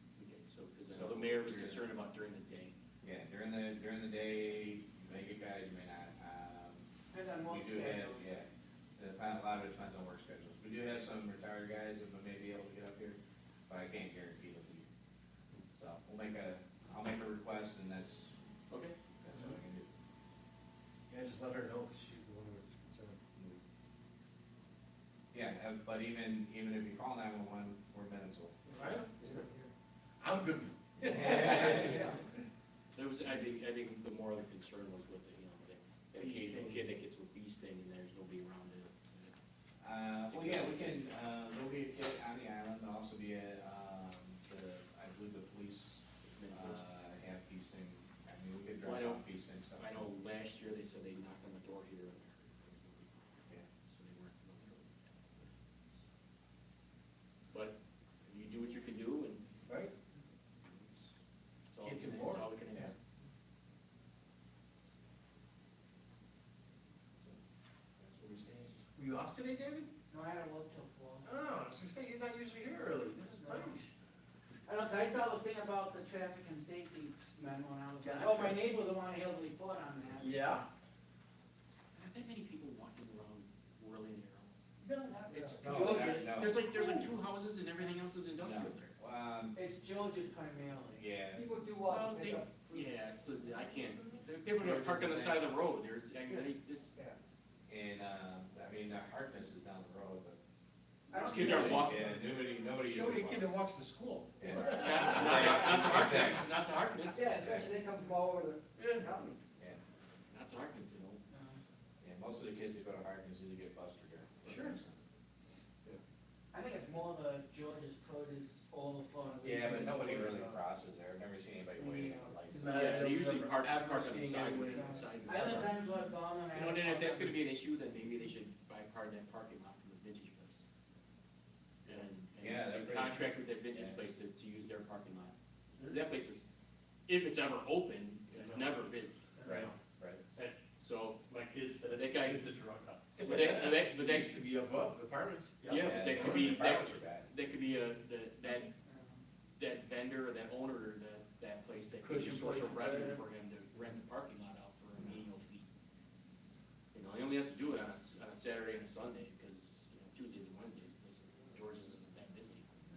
Okay, so, because So the mayor was you're- concerned about during the day. Yeah, during the, during the day, you may get guys, you may not, um, Depends on we what do have, schedule. yeah, the, a lot of it depends on work schedules, we do have some retired guys that may be able to get up here, but I can't guarantee they'll be. here. So, we'll make a, I'll make a request, and that's, Okay. that's what I can do. Yeah, just let her know, 'cause she's the one who was concerned. Yeah, uh, but even, even if you call nine-one-one, we're minutes old. Right? I'm good. There was, I think, I think the moral concern was with the, you know, that that Bee occasional sting. kid that gets a bee sting and there's nobody around to Uh, well, yeah, we can, uh, there'll be a kid on the island, there'll also be a, um, the, I believe the police, uh, have feasting, I mean, we could Well, I drive don't- off feasting stuff. I know last year they said they knocked on the door here and there. Yeah. So they weren't. familiar with that. But you do what you can do and Right? it's all, Can't do it's more. all we can ask. So, That's where we stand. Were you off today, David? No, I don't look till four. Oh, I was gonna say, you're not usually here early. This is nice. I don't, I saw the thing about the traffic and safety memo, and I was like, Gotcha. oh, my neighbor the one who held the report on that. Yeah. Not that many people walking around whirling their own. No, not It's really. No, Georgia, that- no. there's like, there's like two houses and everything else is industrial there. Um, It's Georgia primarily. yeah, People do Well, walk to pick they- up. fruits. Yeah, it's, it's- I can't, they're- they're gonna park on the side of the road, there's, I, I, it's. Yeah. and, um, I mean, uh, Harkness is down the road, but. I don't Kids aren't care. walking. Yeah, nobody, nobody. Show me a usually kid that walks to school. walks. Yeah. Yeah, Not to not to Harkness, not to Harkness, Yeah, especially they come from all over the county. not to Harkness, you know. Um, Yeah, most of the kids that go to Harkness either get bused or go. Sure. I think it's more the Georgia's produce overflowing. Yeah, but nobody really crosses there, I've never seen anybody waiting at the light. No, I Yeah, don't they usually remember park, ever park on the seeing side, anybody on the side. I live down Blood Bomb and I. You know, then if that's gonna be an issue, then maybe they should buy part of that parking lot from the vintage place. And, Yeah, and that'd they be- contract with that vintage yeah. place to, to use their parking lot. 'Cause That place is, if it's ever open, it's never busy, Right, right. so, My kids said, That guy- "It's a drug up. but that, but that, but They that, used to be above the apartments. Yeah, but that could be- The Harkness are bad. that could be a, that, that Um, that vendor or that owner or that, that place that could be a Cushion source of place, revenue yeah. for him to rent the parking lot out for a menial fee. You know, he only has to do it on a, s- on a Saturday and a Sunday,